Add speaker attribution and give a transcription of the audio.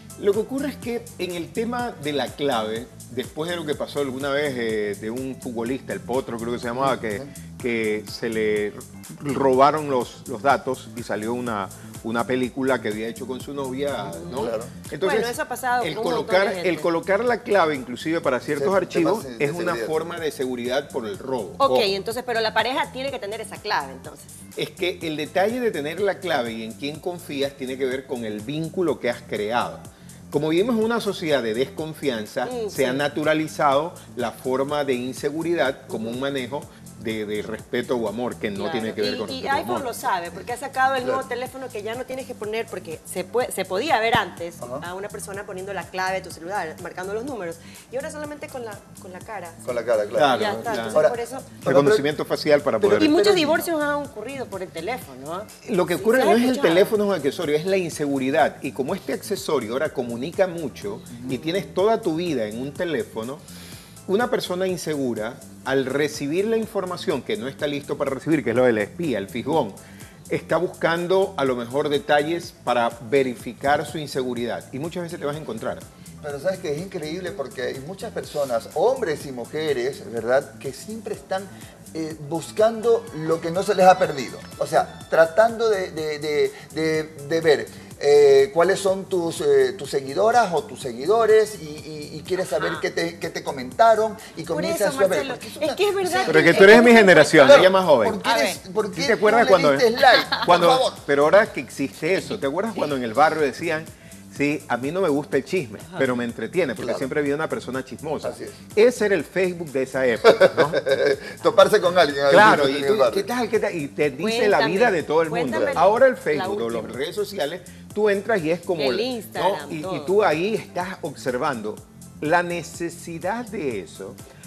Speaker 1: Lo que ocurre es que en el tema de la clave, después de lo que pasó alguna vez eh, de un futbolista, el Potro creo que se llamaba, que, que se le robaron los, los datos y salió una, una película que había hecho con su novia, ¿no?
Speaker 2: Claro.
Speaker 1: Entonces,
Speaker 3: Bueno, eso ha pasado
Speaker 1: el colocar,
Speaker 3: de gente.
Speaker 1: el colocar la clave, inclusive para ciertos archivos,
Speaker 2: de-
Speaker 1: es una forma de seguridad por el robo.
Speaker 3: Ok, entonces, pero la pareja tiene que tener esa clave, entonces.
Speaker 1: Es que el detalle de tener la clave y en quién confías tiene que ver con el vínculo que has creado. Como vivimos en una sociedad de desconfianza,
Speaker 3: Mm,
Speaker 1: se ha naturalizado la forma de inseguridad como un manejo de, de respeto o amor que no
Speaker 3: Claro.
Speaker 1: tiene que ver
Speaker 3: y,
Speaker 1: con
Speaker 3: y
Speaker 1: respeto o
Speaker 3: iPhone
Speaker 1: amor.
Speaker 3: lo sabe, porque ha sacado el nuevo teléfono que ya no tienes que poner, porque se, puede, se podía ver antes
Speaker 2: Ajá.
Speaker 3: a una persona poniendo la clave de tu celular, marcando los números, y ahora solamente con la, con la cara.
Speaker 2: Con la cara, claro.
Speaker 1: Claro,
Speaker 3: ya está,
Speaker 1: claro.
Speaker 3: entonces
Speaker 2: Ahora,
Speaker 3: por eso...
Speaker 1: Reconocimiento facial para poder...
Speaker 3: Y muchos divorcios han ocurrido por el teléfono. ¿ah?
Speaker 1: Lo que ocurre no es el teléfono o un accesorio, es la inseguridad. Y como este accesorio ahora comunica mucho y tienes toda tu vida en un teléfono, una persona insegura, al recibir la información que no está listo para recibir, que es lo del espía, el fijón, está buscando a lo mejor detalles para verificar su inseguridad. Y muchas veces te vas a encontrar.
Speaker 2: Pero sabes que es increíble porque hay muchas personas, hombres y mujeres, ¿verdad?, que siempre están eh, buscando lo que no se les ha perdido. O sea, tratando de- de ver eh, cuáles son tus, eh, tus seguidoras o tus seguidores y, y- y quieres saber qué te, qué te comentaron y
Speaker 3: Por
Speaker 2: comienzas
Speaker 3: eso,
Speaker 2: a ver.
Speaker 3: Marcelo,
Speaker 2: porque
Speaker 3: es
Speaker 2: una-
Speaker 3: que es verdad
Speaker 1: Pero
Speaker 3: que-
Speaker 1: que tú eres de mi generación, ella más joven.
Speaker 2: ¿Por qué, eres- por qué
Speaker 1: ¿Sí te acuerdas
Speaker 2: no
Speaker 1: cuando,
Speaker 2: like?
Speaker 1: cuando
Speaker 2: Por favor.
Speaker 1: pero ahora que existe eso, ¿te acuerdas cuando en el barrio decían, sí, a mí no me gusta el chisme, pero me entretiene porque
Speaker 2: Claro.
Speaker 1: siempre había una persona chismosa.
Speaker 2: Así es.
Speaker 1: Ese era el Facebook de esa época, ¿no?
Speaker 2: Toparse con alguien.
Speaker 1: Claro, y tú. ¿qué tal? ¿Qué tal? Y te dice
Speaker 3: Cuéntame,
Speaker 1: la vida de todo el mundo. Ahora el Facebook o las redes sociales, tú entras y es como...
Speaker 3: El
Speaker 1: ¿no? Y, tú ahí estás observando. La necesidad de eso